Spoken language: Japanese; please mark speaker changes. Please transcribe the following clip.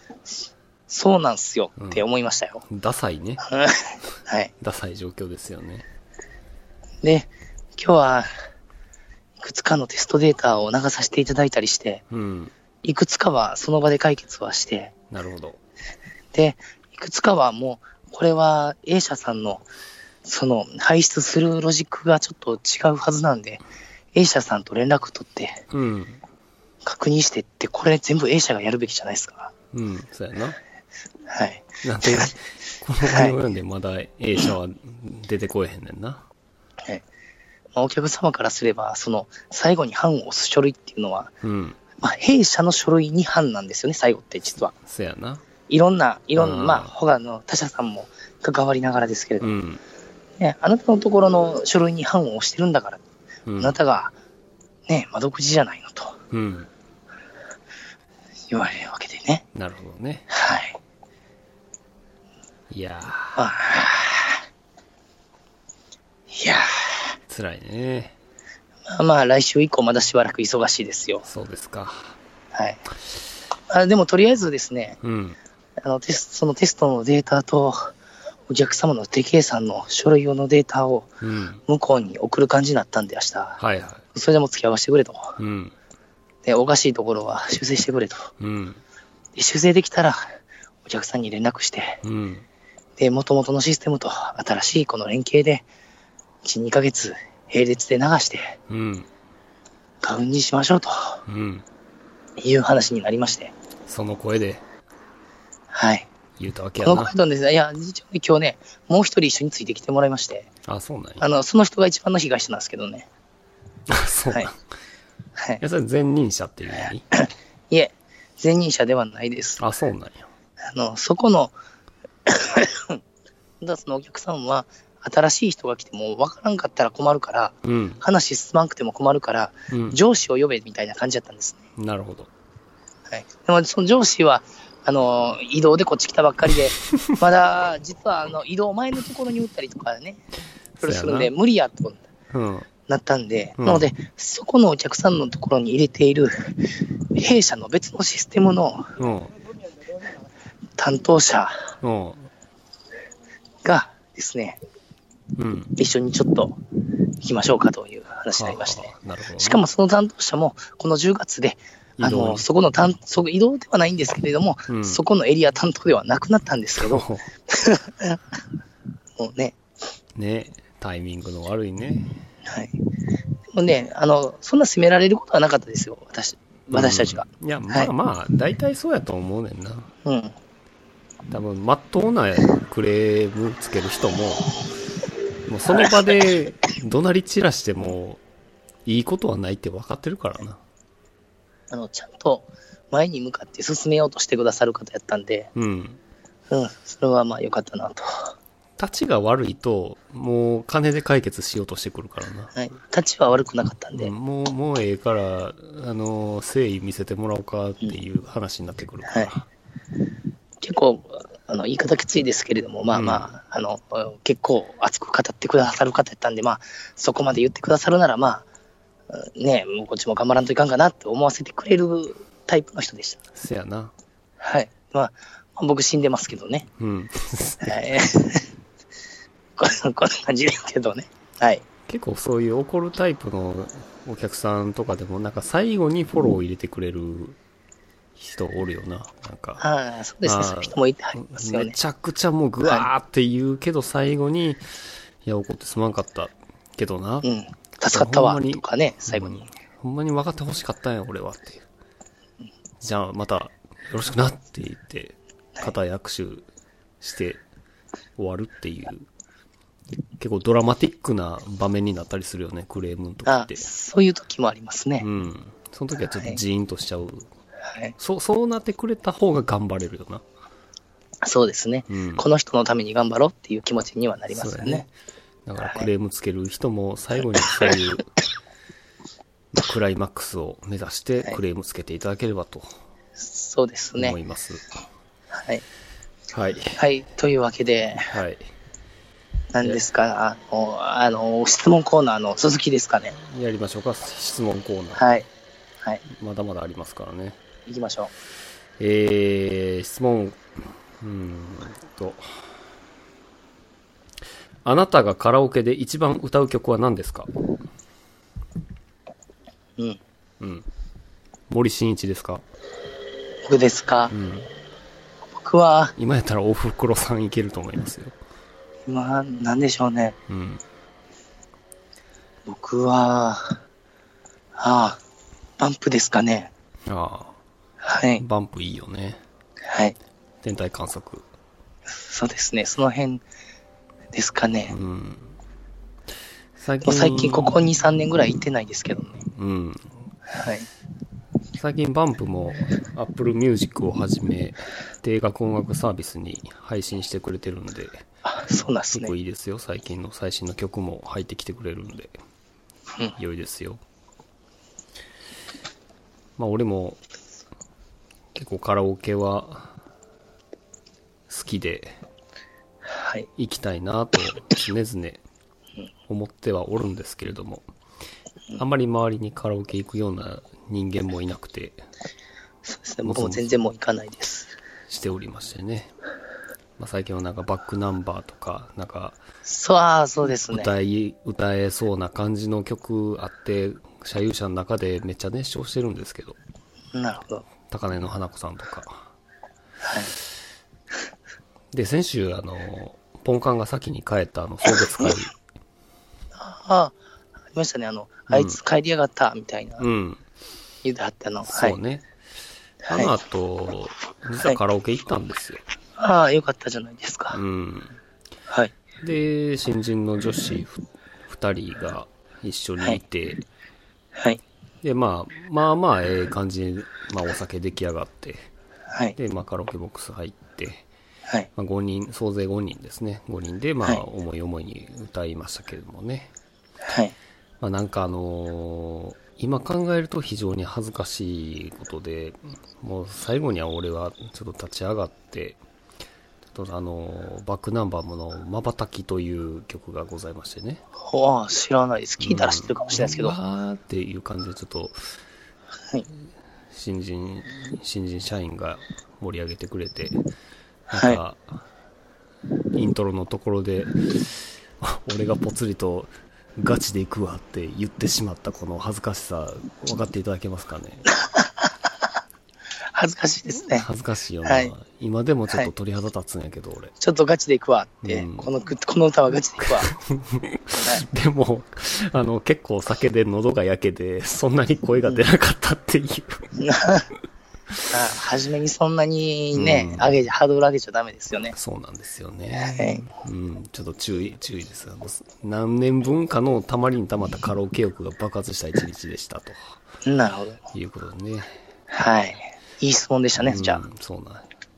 Speaker 1: そうなんすよって思いましたよ。
Speaker 2: ダサいね。
Speaker 1: はい。
Speaker 2: ダサい状況ですよね。
Speaker 1: で、今日は、いくつかのテストデータを流させていただいたりして、
Speaker 2: うん。
Speaker 1: いくつかはその場で解決はして、
Speaker 2: なるほど。
Speaker 1: で、いくつかはもう、これは A 社さんの、その、排出するロジックがちょっと違うはずなんで、A 社さんと連絡取って、
Speaker 2: うん。
Speaker 1: 確認してって、これ全部 A 社がやるべきじゃないですか。
Speaker 2: うん。そやな。
Speaker 1: はい。
Speaker 2: なんで、この場を読んでまだ A 社は出てこえへんねんな。
Speaker 1: はいまあ、お客様からすれば、その、最後に判を押す書類っていうのは、
Speaker 2: うん。
Speaker 1: まあ、弊社の書類に判なんですよね、最後って、実は。
Speaker 2: せやな。
Speaker 1: いろんな、いろんな、
Speaker 2: うん
Speaker 1: まあ、他の他社さんも関わりながらですけれど
Speaker 2: う
Speaker 1: も、
Speaker 2: ん。
Speaker 1: ね、あなたのところの書類に判を押してるんだから、
Speaker 2: うん
Speaker 1: あなたが、ね、窓口じゃないのと
Speaker 2: うん。
Speaker 1: 言われるわけでね。
Speaker 2: なるほどね。
Speaker 1: はい。
Speaker 2: いや
Speaker 1: まあ、いや
Speaker 2: ー、辛いね。
Speaker 1: ーまあまあ、来週以降まだしばらく忙しいですよ。
Speaker 2: そうですか。
Speaker 1: はい。あでも、とりあえずですね、
Speaker 2: うん。
Speaker 1: あのテスそのテストのデータと、お客様の手計算の書類用のデータを
Speaker 2: うん。
Speaker 1: 向こうに送る感じになったんで、明日。
Speaker 2: はいは
Speaker 1: それでも付き合わせてくれと。
Speaker 2: い。うん。
Speaker 1: で、おかしいところは修正してくれと。
Speaker 2: うん。
Speaker 1: で修正できたら、お客さんに連絡して、
Speaker 2: うん。
Speaker 1: で、元々のシステムと新しいこの連携で、1、2ヶ月並列で流して、
Speaker 2: うん。
Speaker 1: 花粉にしましょうと
Speaker 2: うん。
Speaker 1: いう話になりまして。
Speaker 2: その声で
Speaker 1: はい。
Speaker 2: 言うたわけ
Speaker 1: こ
Speaker 2: や
Speaker 1: の
Speaker 2: な
Speaker 1: 方。のですね、いや、実は今日ね、もう一人一緒についてきてもらいまして、
Speaker 2: あ、そうなんや。
Speaker 1: あの、その人が一番の被害者なんですけどね。
Speaker 2: あ、 そうなん。
Speaker 1: はいいはい。
Speaker 2: や、それ前任者っていう意味
Speaker 1: いえ、前任者ではないです。あ
Speaker 2: あ、そうなんや。
Speaker 1: の、そこの、 だそのお客さんは、新しい人が来ても分からんかったら困るから、
Speaker 2: うん。
Speaker 1: 話進まんくても困るから、
Speaker 2: うん。
Speaker 1: 上司を呼べみたいな感じだったんですね。
Speaker 2: なるほど。
Speaker 1: はい。でも、その上司は、あの、移動でこっち来たばっか りで、まだ、実は、あの、移動前のところに打ったりとかね、す
Speaker 2: そうやな
Speaker 1: るんで、無理やってことに
Speaker 2: うん。
Speaker 1: なったんで、
Speaker 2: うん
Speaker 1: なので、そこのお客さんのところに入れている、弊社の別のシステムの
Speaker 2: うん。
Speaker 1: 担当者
Speaker 2: うん。
Speaker 1: がですね、
Speaker 2: うん。
Speaker 1: 一緒にちょっと行きましょうかという話になりまして、
Speaker 2: はあはあなるほど。
Speaker 1: しか、もその担当者も、この10月で、あ
Speaker 2: 移動
Speaker 1: の
Speaker 2: に
Speaker 1: そこの担そこ移動ではないんですけれども、
Speaker 2: うん
Speaker 1: そこのエリア担当ではなくなったんで すけど、もうね、
Speaker 2: ね、タイミングの悪いね。
Speaker 1: はい、でもねあの、そんな責められることはなかったですよ、私私たちが。
Speaker 2: うん。いや、まあまあ、大体そうやと思うねんな。
Speaker 1: うん、
Speaker 2: 多分、まっとうなクレームつける人も、もうその場で怒鳴り散らしても、いいことはないって分かってるからな。
Speaker 1: あのちゃんと前に向かって進めようとしてくださる方やったんで、
Speaker 2: うん。
Speaker 1: うん、それはまあ良かったなと。
Speaker 2: 立ちが悪いと、もう金で解決しようとしてくるからな。
Speaker 1: はい、立ちは悪くなかったんで、
Speaker 2: うんもう、もうええから、あの、誠意見せてもらおうかっていう話になってくるから。
Speaker 1: 結構、あの言い方きついですけれども、まあまあ、あの結構熱く語ってくださる方やったんで、まあ、そこまで言ってくださるなら、まあ、ね、もうこっちも頑張らんといかんかなって思わせてくれるタイプの人でした。
Speaker 2: せやな。
Speaker 1: はい。まあ、まあ僕死んでますけどね。
Speaker 2: うん。
Speaker 1: はい。 こんこんな感じですけどね。はい。
Speaker 2: 結構そういう怒るタイプのお客さんとかでも、なんか最後にフォローを入れてくれる人おるよな。なんか、
Speaker 1: ああ、そうです
Speaker 2: あー
Speaker 1: ね。そういう人もいてはりますよ
Speaker 2: め
Speaker 1: ね。
Speaker 2: ちゃくちゃもうグワーって言うけど、最後に、いや、怒ってすまんかったけどな。
Speaker 1: うん。助かっ
Speaker 2: ほ
Speaker 1: た
Speaker 2: ん
Speaker 1: わ、
Speaker 2: まに
Speaker 1: とかね、最後に。
Speaker 2: ほんまに分かってほしかったんや、俺はっていう。じゃあ、また、よろしくなって言って、肩握手して終わるっていう。結構ドラマティックな場面になったりするよね、クレームの時
Speaker 1: あ
Speaker 2: って。
Speaker 1: そういう時もありますね
Speaker 2: う。ん。その時はちょっとジーンとしちゃう。
Speaker 1: はい。
Speaker 2: そう、そうなってくれた方が頑張れるよな。
Speaker 1: そうですね、
Speaker 2: うん
Speaker 1: この人のために頑張ろうっていう気持ちにはなりますよ
Speaker 2: そうだ
Speaker 1: ね。。
Speaker 2: だからクレームつける人も最後にそう いう、まあクライマックスを目指してクレームつけていただければと
Speaker 1: そうですね
Speaker 2: 思います。
Speaker 1: はい。
Speaker 2: はい。
Speaker 1: はい。というわけで、
Speaker 2: はい。
Speaker 1: 何ですか、あの、あの質問コーナーの続きですかね。
Speaker 2: やりましょうか。質問コーナー。
Speaker 1: はい。はい。
Speaker 2: まだまだありますからね。
Speaker 1: 行きましょ
Speaker 2: えー、質問。うーんと。あなたがカラオケで一番歌う曲は何ですか
Speaker 1: う。うん。
Speaker 2: うん。森進一ですか
Speaker 1: 僕ですか、
Speaker 2: うん。
Speaker 1: 僕は、
Speaker 2: 今やったらおふくろさんいけると思いますよ。
Speaker 1: まあ、なんでしょうね。
Speaker 2: うん。
Speaker 1: 僕は、ああ、バンプですかね。
Speaker 2: ああ。
Speaker 1: はい。
Speaker 2: バンプいいよね。
Speaker 1: はい。
Speaker 2: 天体観測。
Speaker 1: そうですね。その辺ですかね
Speaker 2: う。ん。最
Speaker 1: もう最近、ここ2、3年ぐらい行ってないですけどね。
Speaker 2: うん。
Speaker 1: はい。
Speaker 2: 最近バンプも Apple Music をはじめ定額音楽サービスに配信してくれてるんで
Speaker 1: あ、 そうなんです
Speaker 2: 結
Speaker 1: ね
Speaker 2: 構。いいですよ最近の最新の曲も入ってきてくれるんで
Speaker 1: うん
Speaker 2: 良いですよまあ俺も結構カラオケは好きで
Speaker 1: はい。
Speaker 2: 行きたいなと常々思ってはおるんですけれどもあんまり周りにカラオケ行くような人間もいなくて
Speaker 1: そうですね。僕も全然もう行かないです。
Speaker 2: しておりましてね。まあ、最近はなんかバックナンバーとか、なんか
Speaker 1: そう、ああ、そうですね。
Speaker 2: 歌い、歌えそうな感じの曲あって、社有者の中でめっちゃ熱唱してるんですけど、
Speaker 1: なるほど。
Speaker 2: 高根の花子さんとか。
Speaker 1: はい。
Speaker 2: で、先週あの、ポンカンが先に帰ったあの、送別 会。
Speaker 1: ああ、ありましたね。あの、あいつ帰りやがった、みたいな、
Speaker 2: うん。
Speaker 1: 言うてはったの。は
Speaker 2: そ。
Speaker 1: いう
Speaker 2: ね。
Speaker 1: はい
Speaker 2: あの後、実はカラオケ行ったんですよ。
Speaker 1: ああ、よかったじゃないですか。
Speaker 2: うん。
Speaker 1: はい。
Speaker 2: で、新人の女子ふ二人が一緒にいて、
Speaker 1: はい。
Speaker 2: で、まあ、まあまあ、ええ感じに、まあ、お酒出来上がって、
Speaker 1: はい。
Speaker 2: で、まあ、カラオケボックス入って、
Speaker 1: はい。
Speaker 2: まあ、5人、総勢5人ですね。5人で、ま
Speaker 1: は
Speaker 2: あ、
Speaker 1: い
Speaker 2: 思い思いに歌いましたけれどもね。
Speaker 1: はい。
Speaker 2: まあ、なんかあのー今考えると非常に恥ずかしいことで、もう最後には俺はちょっと立ち上がって、ちょっとあのーバックナンバーもの、瞬きという曲がございましてね。
Speaker 1: ほあ、知らないです。聞いたら知ってるかもしれないですけど。
Speaker 2: うん
Speaker 1: は
Speaker 2: わーっていう感じで、ちょっと、
Speaker 1: い。
Speaker 2: 新人、新人社員が盛り上げてくれて、
Speaker 1: は
Speaker 2: な
Speaker 1: い
Speaker 2: んか、イントロのところで、 あ俺がぽつりとガチで行くわって言ってしまったこの恥ずかしさ、分かっていただけますかね。
Speaker 1: 恥ずかしいですね。
Speaker 2: 恥ずかしいよな。
Speaker 1: はい
Speaker 2: 今でもちょっと鳥肌立つんやけど、俺。
Speaker 1: ちょっとガチで行くわって、
Speaker 2: うん
Speaker 1: この く、この歌はガチで 行くわ。はい
Speaker 2: でも、あの、結構酒で喉が焼けて、そんなに声が出なかった っていう。
Speaker 1: あ初めにそんなにね、
Speaker 2: うん
Speaker 1: 上げ、ハードル上げちゃダメですよね。
Speaker 2: そうなんですよ
Speaker 1: は
Speaker 2: ね。
Speaker 1: い。
Speaker 2: うん、ちょっと注意、注意です。あの何年分かのたまりにたまったカラオケ欲が爆発した一日でしたと
Speaker 1: なるほど。
Speaker 2: いうことでね。
Speaker 1: はい。いい質問でしたね、じゃ
Speaker 2: うん、そうなん。
Speaker 1: あ。